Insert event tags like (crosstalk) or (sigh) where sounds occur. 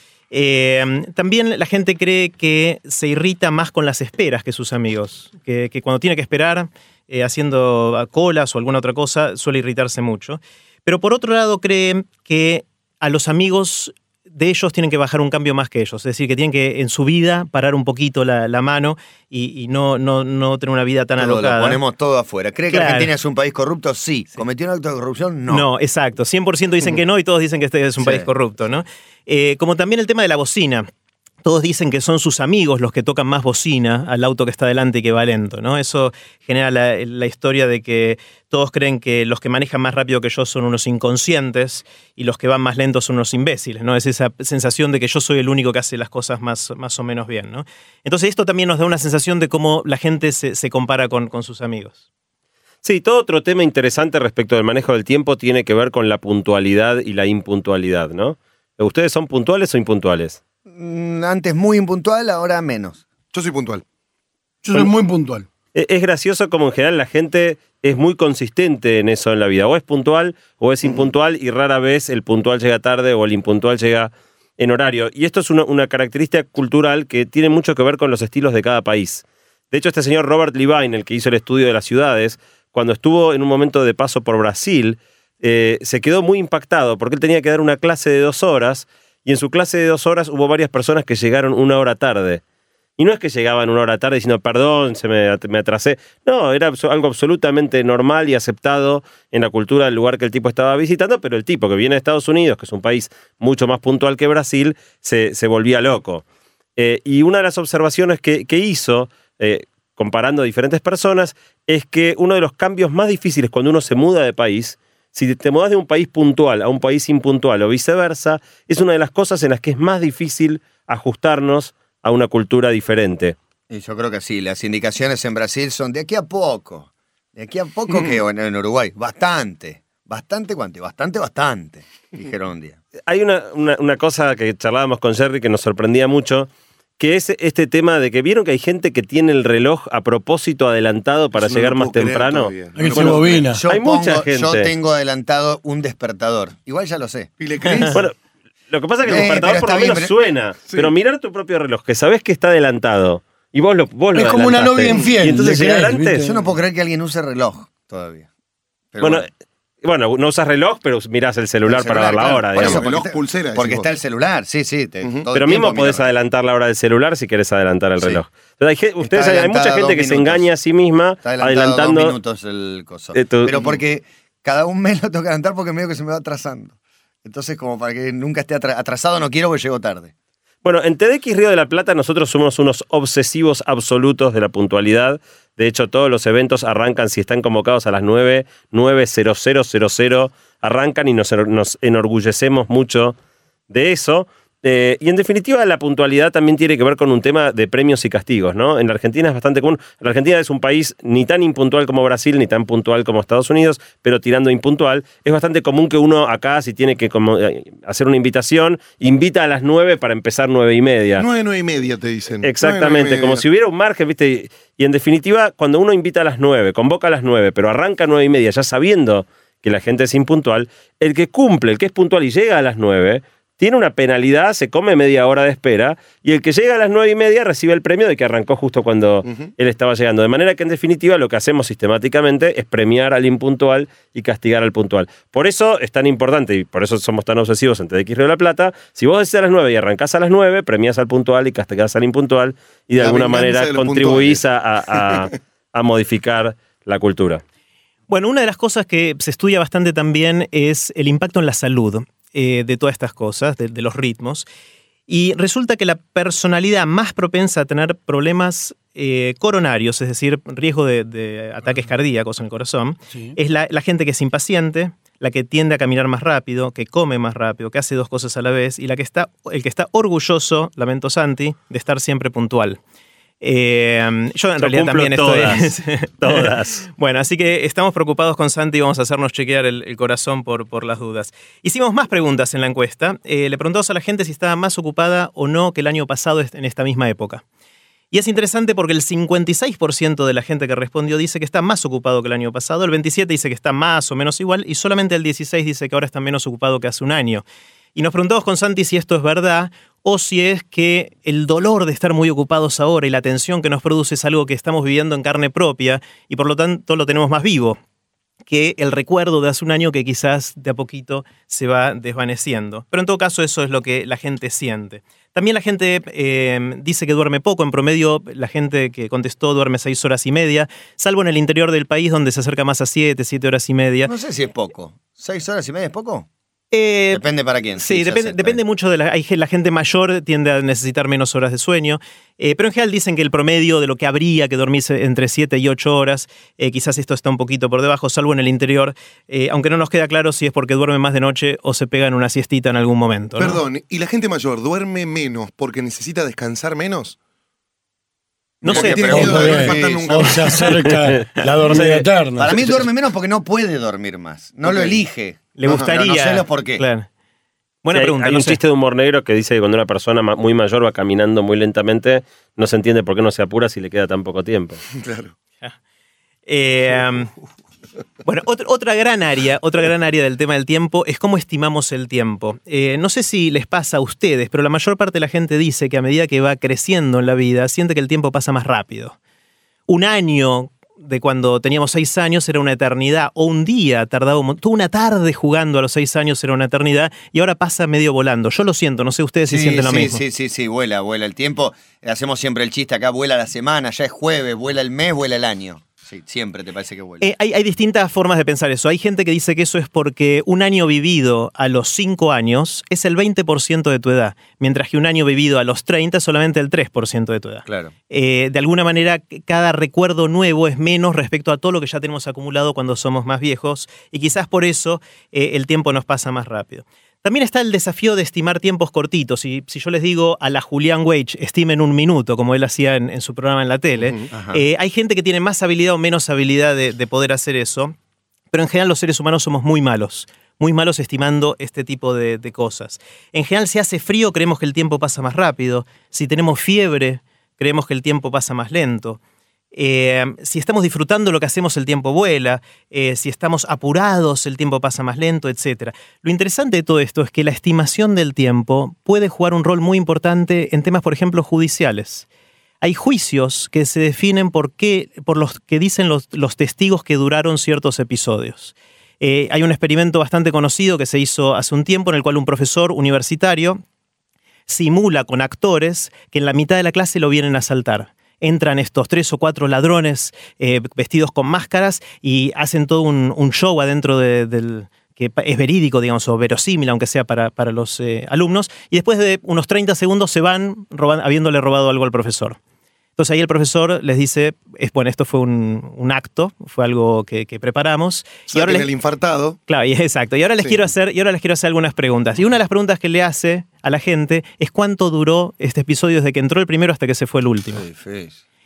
Eh, también la gente cree que se irrita más con las esperas que sus amigos, que, cuando tiene que esperar eh, haciendo colas o alguna otra cosa suele irritarse mucho. Pero por otro lado creen que a los amigos de ellos tienen que bajar un cambio más que ellos, es decir, que tienen que en su vida parar un poquito la, la mano y, y no, no, no tener una vida tan Todo, lo alocada. ponemos todo afuera. ¿Cree que. Argentina es un país corrupto? Sí. ¿Cometió un acto de corrupción? No. No, exacto. 100% dicen (laughs) que no y todos dicen que este es un Sí. país corrupto, ¿no? Eh, como también el tema de la bocina. Todos dicen que son sus amigos los que tocan más bocina al auto que está delante y que va lento, ¿no? Eso genera la, historia de que todos creen que los que manejan más rápido que yo son unos inconscientes y los que van más lentos son unos imbéciles, ¿no? Es esa sensación de que yo soy el único que hace las cosas más, más o menos bien, ¿no? Entonces esto también nos da una sensación de cómo la gente se, se compara con, con sus amigos. Sí, todo otro tema interesante respecto del manejo del tiempo tiene que ver con la puntualidad y la impuntualidad, ¿no? ¿Ustedes son puntuales o impuntuales? Mm, Antes muy impuntual, ahora menos. Yo soy puntual. Yo soy muy puntual. E- Es gracioso como en general la gente es muy consistente en eso en la vida. O es puntual o es impuntual y rara vez el puntual llega tarde o el impuntual llega en horario. Y esto es una, una característica cultural que tiene mucho que ver con los estilos de cada país. De hecho, este señor Robert Levine, el que hizo el estudio de las ciudades, cuando estuvo en un momento de paso por Brasil, eh, se quedó muy impactado porque él tenía que dar una clase de dos horas y en su clase de dos horas hubo varias personas que llegaron una hora tarde. Y no es que llegaban una hora tarde diciendo, perdón, se me, me atrasé. No, era algo absolutamente normal y aceptado en la cultura del lugar que el tipo estaba visitando, pero el tipo que viene de Estados Unidos, que es un país mucho más puntual que Brasil, se, se volvía loco. Eh, y una de las observaciones que, que hizo, eh, comparando a diferentes personas, es que uno de los cambios más difíciles cuando uno se muda de país, si te mudas de un país puntual a un país impuntual o viceversa, es una de las cosas en las que es más difícil ajustarnos a una cultura diferente. Y yo creo que sí, las indicaciones en Brasil son de aquí a poco. De aquí a poco que en, en Uruguay. Bastante. Bastante, ¿cuánto? Bastante, bastante. Dijeron un día. Hay una, una- una cosa que charlábamos con Jerry que nos sorprendía mucho, que es este tema de que vieron que hay gente que tiene el reloj a propósito adelantado para Eso llegar más temprano. Hay bobina. Yo, Hay mucha pongo- gente. yo tengo adelantado un despertador. Igual ya lo sé. ¿Y le crees? Bueno, lo que pasa es que el Eh, despertador por lo bien, menos pero- suena, pero mirar tu propio reloj, que sabes que está adelantado, y vos lo, vos lo Es como una novia infiel, Y entonces ¿le llega crees, antes. viste? Yo no puedo creer que alguien use reloj todavía. Pero Bueno, bueno, no usas reloj, pero mirás el celular, el para ver la hora, Por eso, digamos. porque Reloj está- pulsera, Porque está el celular, sí, sí. te- Ujú. todo Pero mismo podés adelantar la hora del celular si querés adelantar el Sí. reloj. Hay, ustedes, mucha gente que se engaña a sí misma Está adelantando. dos minutos el coso. Eh, tu- Pero porque cada un mes lo tengo que adelantar porque medio que se me va atrasando. Entonces, como para que nunca esté atra- atrasado, no quiero porque llego tarde. Bueno, en TDX Río de la Plata nosotros somos unos obsesivos absolutos de la puntualidad. De hecho, todos los eventos arrancan, si están convocados a las 9, 9.0000, arrancan y nos, nos enorgullecemos mucho de eso. Eh, y en definitiva, la puntualidad también tiene que ver con un tema de premios y castigos, ¿no? En la Argentina es bastante común. La Argentina es un país ni tan impuntual como Brasil, ni tan puntual como Estados Unidos, pero tirando impuntual. Es bastante común que uno acá, si tiene que como, eh, hacer una invitación, invita a las 9 para empezar 9 y media. Nueve, nueve y media te dicen. Nueve, Exactamente, nueve como si hubiera un margen, ¿viste? Y en definitiva, cuando uno invita a las 9, convoca a las 9, pero arranca a 9 y media, ya sabiendo que la gente es impuntual, el que cumple, el que es puntual y llega a las 9, tiene una penalidad, se come media hora de espera, y el que llega a las 9 y media recibe el premio de que arrancó justo cuando él estaba llegando. De manera que, en definitiva, lo que hacemos sistemáticamente es premiar al impuntual y castigar al puntual. Por eso es tan importante, y por eso somos tan obsesivos en TDX Río de la Plata, si vos decís a las 9 y arrancás a las 9, premiás al puntual y castigás al impuntual, y de La alguna manera contribuís a, a- a- a modificar la cultura. Bueno, una de las cosas que se estudia bastante también es el impacto en la salud eh, de todas estas cosas, de, de los ritmos. Y resulta que la personalidad más propensa a tener problemas eh, coronarios, es decir, riesgo de, de ataques cardíacos en el corazón, Sí. es la, la gente que es impaciente, la que tiende a caminar más rápido, que come más rápido, que hace dos cosas a la vez, y la que está, el que está orgulloso, lamento Santi, de estar siempre puntual. Eh, yo en Yo realidad también todas, estoy. todas. (laughs) (laughs) Bueno, así que estamos preocupados con Santi y vamos a hacernos chequear el, el corazón por, por las dudas. Hicimos más preguntas en la encuesta. Eh, le preguntamos a la gente si estaba más ocupada o no que el año pasado en esta misma época. Y es interesante porque el 56% de la gente que respondió dice que está más ocupado que el año pasado, el 27% dice que está más o menos igual y solamente el 16% dice que ahora está menos ocupado que hace un año. Y nos preguntamos con Santi si esto es verdad o si es que el dolor de estar muy ocupados ahora y la tensión que nos produce es algo que estamos viviendo en carne propia y por lo tanto lo tenemos más vivo que el recuerdo de hace un año que quizás de a poquito se va desvaneciendo. Pero en todo caso eso es lo que la gente siente. También la gente eh, dice que duerme poco, en promedio la gente que contestó duerme seis horas y media, salvo en el interior del país donde se acerca más a siete, siete horas y media. No sé si es poco. ¿Seis horas y media es poco? Eh, Depende para quién. Sí, depende, mucho de la, la gente mayor tiende a necesitar menos horas de sueño, eh, pero en general dicen que el promedio de lo que habría que dormirse entre 7 y 8 horas, eh, quizás esto está un poquito por debajo, salvo en el interior, eh, aunque no nos queda claro si es porque duerme más de noche o se pega en una siestita en algún momento. ¿no? Perdón, ¿y la gente mayor duerme menos porque necesita descansar menos? No Porque sé, tiene pero- O se acerca la (laughs) dormida eterna. Para mí duerme menos porque no puede dormir más. No lo elige. Le gustaría. pero No sé los por qué. Claro. Buena Sí, hay- pregunta. Hay, no un sé. chiste de humor negro que dice que cuando una persona muy mayor va caminando muy lentamente, no se entiende por qué no se apura si le queda tan poco tiempo. (laughs) Claro. Eh, um, bueno, otra, otra gran área, otra gran área del tema del tiempo es cómo estimamos el tiempo. Eh, no sé si les pasa a ustedes, pero la mayor parte de la gente dice que a medida que va creciendo en la vida, siente que el tiempo pasa más rápido. Un año de cuando teníamos seis años era una eternidad, o un día tardaba un toda una tarde jugando a los seis años era una eternidad, y ahora pasa medio volando. Yo lo siento, no sé ustedes si Sí, sienten lo sí, mismo. sí, sí, sí, vuela, vuela el tiempo. Hacemos siempre el chiste acá, vuela la semana, ya es jueves, vuela el mes, vuela el año. Sí, siempre te parece que vuela. Eh, hay, hay distintas formas de pensar eso. Hay gente que dice que eso es porque un año vivido a los 5 años es el 20% de tu edad, mientras que un año vivido a los 30 es solamente el 3% de tu edad. claro. Eh, de alguna manera, cada recuerdo nuevo es menos respecto a todo lo que ya tenemos acumulado cuando somos más viejos, y quizás por eso eh, el tiempo nos pasa más rápido. También está el desafío de estimar tiempos cortitos. Y si yo les digo a la Julián Wage, estimen un minuto, como él hacía en, en su programa en la tele, eh, hay gente que tiene más habilidad o menos habilidad de, de poder hacer eso, pero en general los seres humanos somos muy malos, muy malos estimando este tipo de, de cosas. En general, si hace frío, creemos que el tiempo pasa más rápido. Si tenemos fiebre, creemos que el tiempo pasa más lento. Eh, si estamos disfrutando lo que hacemos, el tiempo vuela. Eh, si estamos apurados, el tiempo pasa más lento, etc. Lo interesante de todo esto es que la estimación del tiempo puede jugar un rol muy importante en temas, por ejemplo, judiciales. Hay juicios que se definen por, qué, por los que dicen los, testigos que duraron ciertos episodios. Eh, hay un experimento bastante conocido que se hizo hace un tiempo en el cual un profesor universitario simula con actores que en la mitad de la clase lo vienen a asaltar. Entran estos tres o cuatro ladrones eh, vestidos con máscaras y hacen todo un, show adentro de- del que es verídico, digamos, o verosímil, aunque sea para, para los eh, alumnos, y después de unos 30 segundos se van habiéndole robado algo al profesor. Entonces ahí el profesor les dice, es, bueno, esto fue un, un acto, fue algo que, que preparamos. y ahora les, el infartado. Claro, y- exacto. Y ahora les Sí. quiero hacer, y ahora les quiero hacer algunas preguntas. Y una de las preguntas que le hace a la gente es cuánto duró este episodio desde que entró el primero hasta que se fue el último.